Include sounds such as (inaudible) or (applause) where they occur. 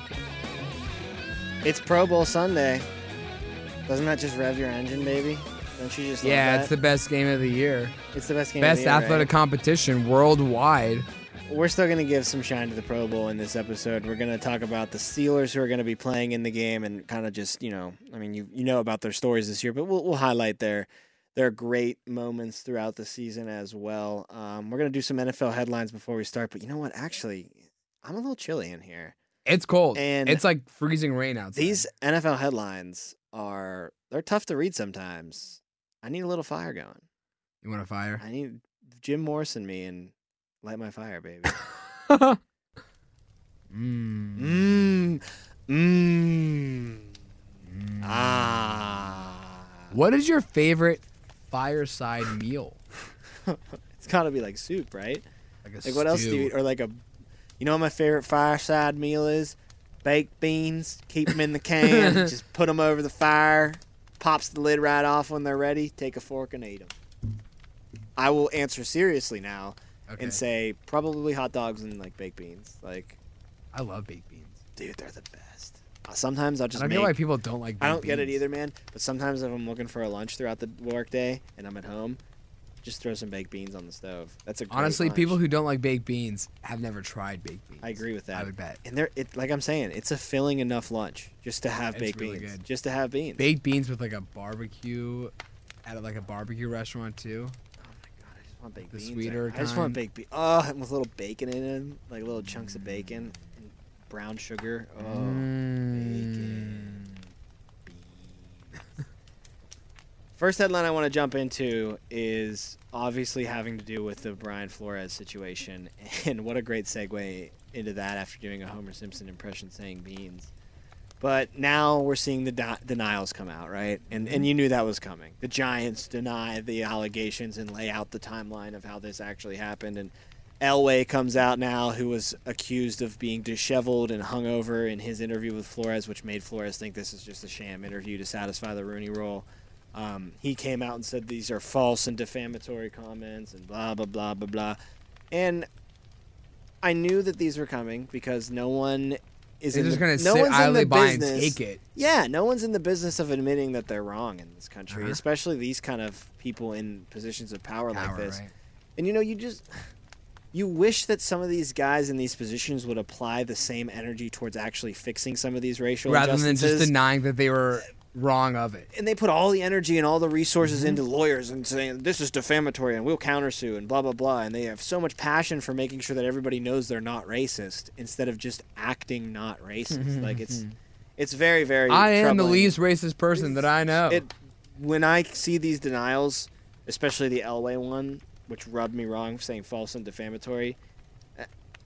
It's Pro Bowl Sunday. Doesn't that just rev your engine, baby? Don't you just? love Yeah, that? it's the best game of the year. it's the best game. best of the year, athletic competition worldwide. Right? We're still gonna give some shine to the Pro Bowl in this episode. We're gonna talk about the Steelers who are gonna be playing in the game and kind of just you know, I mean, you you know about their stories this year, but we'll we'll highlight their their great moments throughout the season as well. Um, we're gonna do some NFL headlines before we start, but you know what? Actually, I'm a little chilly in here. It's cold. And it's like freezing rain outside. These NFL headlines are they're tough to read sometimes. I need a little fire going. you want a fire? I need Jim Morrison me and light my fire, baby. Mm. Mmm. Mmm. Ah. What is your favorite fireside meal? It's got to be like soup, right? Like, a Like what else do you stew. eat? Or like a, you know what my favorite fireside meal is? Baked beans. Keep them in the (laughs) can. just put them over the fire. Pops the lid right off when they're ready. Take a fork and eat them. I will answer seriously now Okay. and say probably hot dogs and like baked beans. Like, I love baked beans. dude, they're the best. Uh, Sometimes I'll just I don't make. know why people don't like. Baked I don't get it beans. either, man. But sometimes if I'm looking for a lunch throughout the workday and I'm at home, just throw some baked beans on the stove. That's a great Honestly, lunch. people who don't like baked beans have never tried baked beans. I agree with that. I would bet. And there, it like I'm saying, it's a filling enough lunch just to have It's baked really beans, good. just to have beans. Baked beans with like a barbecue, at like a barbecue restaurant too. oh my god, I just want baked The beans. sweeter I just want kind. baked beans. Oh, and with a little bacon in them, like little chunks of bacon and brown sugar. Oh, Mm. bacon. Beans. (laughs) First headline I want to jump into is obviously having to do with the Brian Flores situation, (laughs) and what a great segue into that after doing a Homer Simpson impression saying beans. But now we're seeing the de- denials come out, right? And and you knew that was coming. The Giants deny the allegations and lay out the timeline of how this actually happened. And Elway comes out now, who was accused of being disheveled and hungover in his interview with Flores, which made Flores think this is just a sham interview to satisfy the Rooney Rule. Um, he came out and said these are false and defamatory comments and blah blah blah blah blah. And I knew that these were coming because no one is They're in just the, gonna no sit one's in idly the by business. and take it. Yeah, no one's in the business of admitting that they're wrong in this country, Uh-huh. especially these kind of people in positions of power, like Power, this. right? And you know, you just you wish that some of these guys in these positions would apply the same energy towards actually fixing some of these racial Rather than injustices. just denying that they were wrong of it. and they put all the energy and all the resources Mm-hmm. into lawyers and saying this is defamatory and we'll countersue and blah blah blah and they have so much passion for making sure that everybody knows they're not racist instead of just acting not racist like it's it's very very Mm-hmm, I am the troubling. least racist person that I know. It when I see these denials, especially the Elway one, which rubbed me wrong, saying false and defamatory. uh,